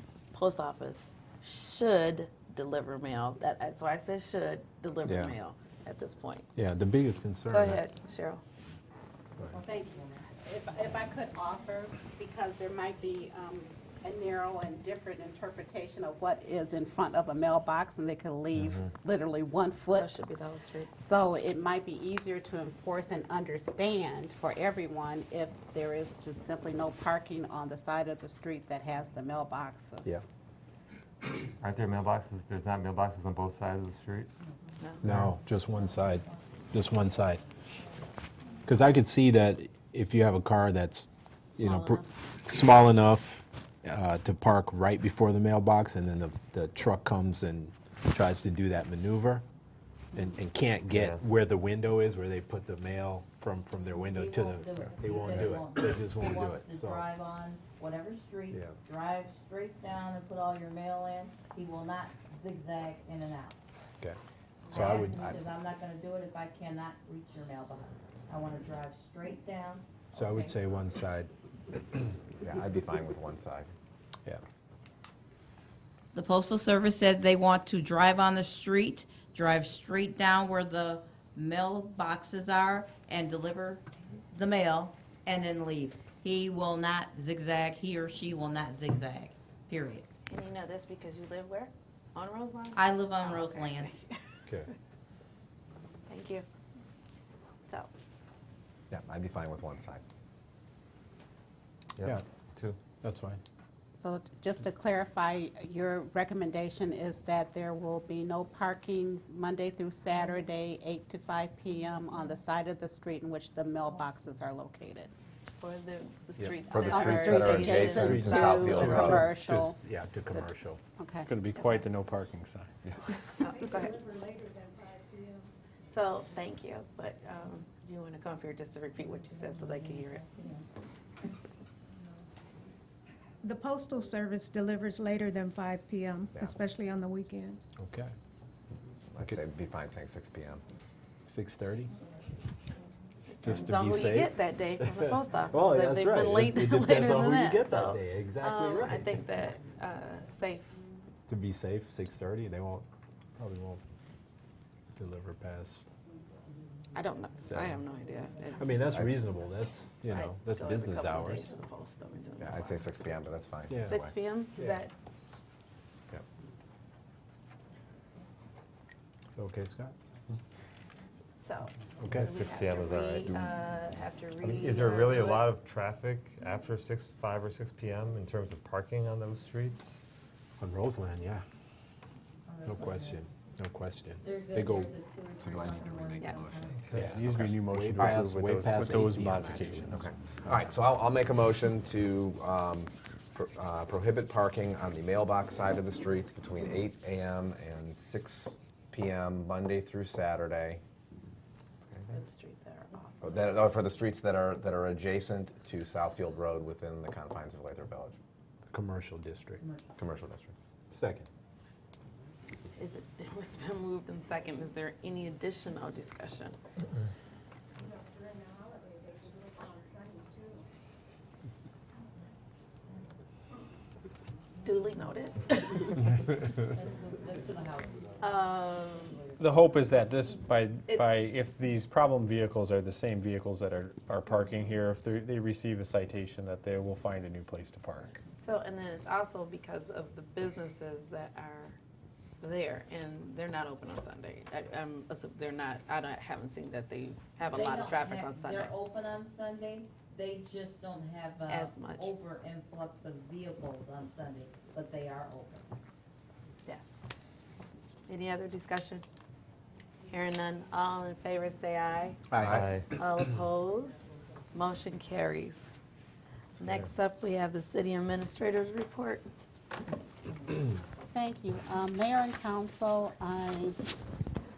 post office should deliver mail. That, that's why I said should deliver Yeah. mail at this point. Yeah, the biggest concern. Go I- ahead, Cheryl. Well, thank you. If, if I could offer, because there might be um, a narrow and different interpretation of what is in front of a mailbox, and they could leave literally one So it foot. should be the whole street. So it might be easier to enforce and understand for everyone if there is just simply no parking on the side of the street that has the mailboxes. Yeah. Aren't there mailboxes? There's not mailboxes on both sides of the street? No, just one side, just one side. Because I could see that if you have a car that's, you know, Small pr- small enough uh, to park right before the mailbox, and then the, the truck comes and tries to do that maneuver, and, and can't get Yeah. where the window is, where they put the mail from, from their window They to won't do the. it. They He won't said do it. They just He won't do wants it. to So drive on whatever street, Yeah. drive straight down and put all your mail in. He will not zigzag in and out. okay. So I asked would. him, I- He says, I'm not gonna do it if I cannot reach your mailbox. I wanna drive straight down. So I would say one side. Yeah, I'd be fine with one side. Yeah. The postal service said they want to drive on the street, drive straight down where the mailboxes are and deliver the mail and then leave. He will not zigzag, he or she will not zigzag, period. And you know this because you live where? On Roseland? I live on Roseland. Okay. Thank you. So, Yeah, I'd be fine with one side. Yeah. Two. That's fine. So just to clarify, your recommendation is that there will be no parking Monday through Saturday, 8 to 5 p.m. on the side of the street in which the mailboxes are located? for the, the streets. For the that are- streets that are adjacent Streets Adjacent in to Southfield the Road. commercial, Just- Yeah, to commercial. okay. Going to be quite the no parking sign. Oh, Go ahead. deliver later than five PM. So, thank you, but um, you want to come up here just to repeat what you said so they can hear it. The postal service delivers later than five PM, Yeah. especially on the weekends. Okay. I'd Okay. say be fine saying six PM. 6:30? Just Depends to on be who you safe? get that day from the post office. Well, They- that's they've right. been It- late- it depends later on than who you that, get that so, day. Exactly um, I right. think that uh, safe, To be safe, 6:30, they won't, probably won't deliver past. I don't know, I have Seven. no idea. I mean, It's- that's reasonable, that's, you I know, that's go every business couple of days hours. to the post, I've been doing Yeah, that I'd a say while. six PM, but that's fine. Yeah. either Six way. PM, is Yeah. that, Yep. So, okay, Scott? so. Okay. do we 6 have p.m. to is all right. re- uh, Have to I mean, read. is there or really do a it? lot of traffic after 6, 5 or 6 p.m. in terms of parking on those streets? On Roseland, yeah, no question, no question. They go, So do I need to remake the Yes. motion? yeah, Needs to be a new way motion to past, approve with way those- past with those 8 p.m. actually. modifications. Okay. All right, so I'll, I'll make a motion to um, pro- uh, prohibit parking on the mailbox side of the streets between eight AM and six PM, Monday through Saturday. For The streets that are off. Oh, That, oh, for the streets that are, that are adjacent to Southfield Road within the confines of Lather Village, Commercial district. commercial district. Second. Is it, it's been moved in second, is there any additional discussion? During the holiday, they deliver on Sunday too. Duly noted. Let's do the house. Um, The hope is that this, by, by, It's- if these problem vehicles are the same vehicles that are, are parking here, if they, they receive a citation, that they will find a new place to park. So, and then it's also because of the businesses that are there, and they're not open on Sunday. I- I'm, assu- they're not, I don't, haven't seen that they have a They lot of don't traffic have- on Sunday. They're open on Sunday, they just don't have. uh, As much. Over influx of vehicles on Sunday, but they are open. Yes. Any other discussion? Hearing none, all in favor say aye. Aye. All opposed? Motion carries. Next up, we have the city administrator's report. Thank you. Um, Mayor and council, I,